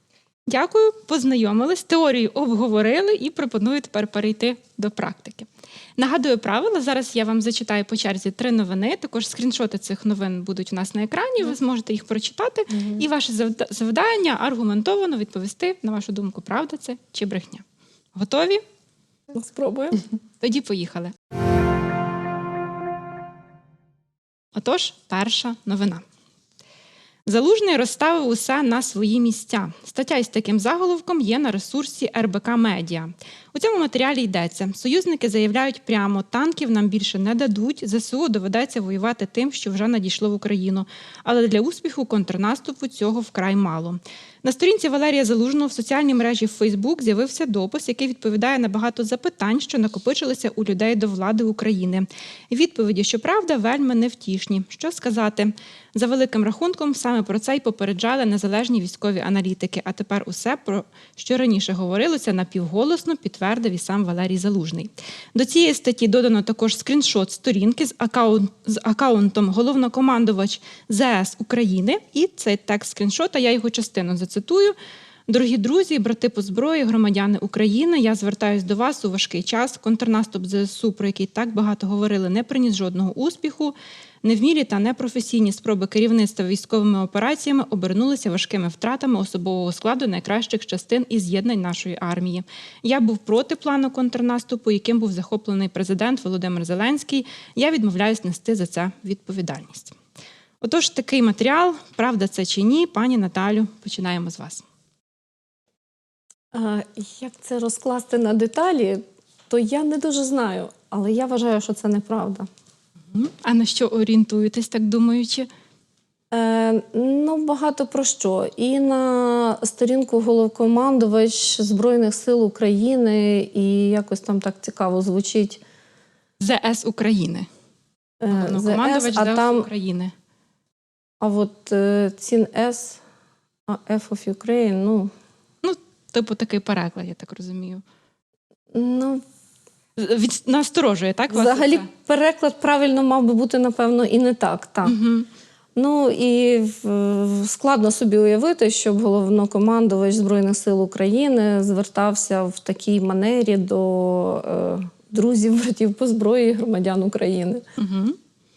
Дякую, познайомились, теорію обговорили і пропоную тепер перейти до практики. Нагадую правила. Зараз я вам зачитаю по черзі три новини. Також скріншоти цих новин будуть у нас на екрані. Ви зможете їх прочитати. І ваше завда- завдання аргументовано відповісти, на вашу думку, правда це чи брехня. Готові? Спробуємо. Тоді поїхали. Отож, перша новина. Залужний розставив усе на свої місця. Стаття із таким заголовком є на ресурсі РБК Медіа. У цьому матеріалі йдеться: союзники заявляють прямо, танків нам більше не дадуть. ЗСУ доведеться воювати тим, що вже надійшло в Україну. Але для успіху контрнаступу цього вкрай мало. На сторінці Валерія Залужного в соціальній мережі Facebook з'явився допис, який відповідає на багато запитань, що накопичилися у людей до влади України. Відповіді, щоправда, вельми невтішні. Що сказати? За великим рахунком, саме про це й попереджали незалежні військові аналітики. А тепер усе, про що раніше говорилося, напівголосно підтвердив і сам Валерій Залужний. До цієї статті додано також скріншот сторінки з, акаунт, з акаунтом головнокомандувач ЗС України. І цей текст скріншота, я його частину зацитую. Дорогі друзі, брати по зброї, громадяни України, я звертаюсь до вас у важкий час. Контрнаступ ЗСУ, про який так багато говорили, не приніс жодного успіху. Невмілі та непрофесійні спроби керівництва військовими операціями обернулися важкими втратами особового складу найкращих частин і з'єднань нашої армії. Я був проти плану контрнаступу, яким був захоплений президент Володимир Зеленський. Я відмовляюсь нести за це відповідальність. Отож, такий матеріал, правда це чи ні, пані Наталю, починаємо з вас. Як це розкласти на деталі, то я не дуже знаю, але я вважаю, що це неправда. А на що орієнтуєтесь, так думаючи? Е, ну, багато про що. І на сторінку головкомандувач Збройних сил України, і якось там так цікаво звучить ЗС України. е, ЗС, а там, України. А от е, цін С, а F of Ukraine, ну, Ну, типу, такий переклад, я так розумію. ну Від... Насторожує, так? взагалі це? переклад правильно мав би бути, напевно, і не так. так. Мгм. Ну і складно собі уявити, щоб головнокомандувач Збройних сил України звертався в такій манері до е, друзів, братів по зброї громадян України. Мгм.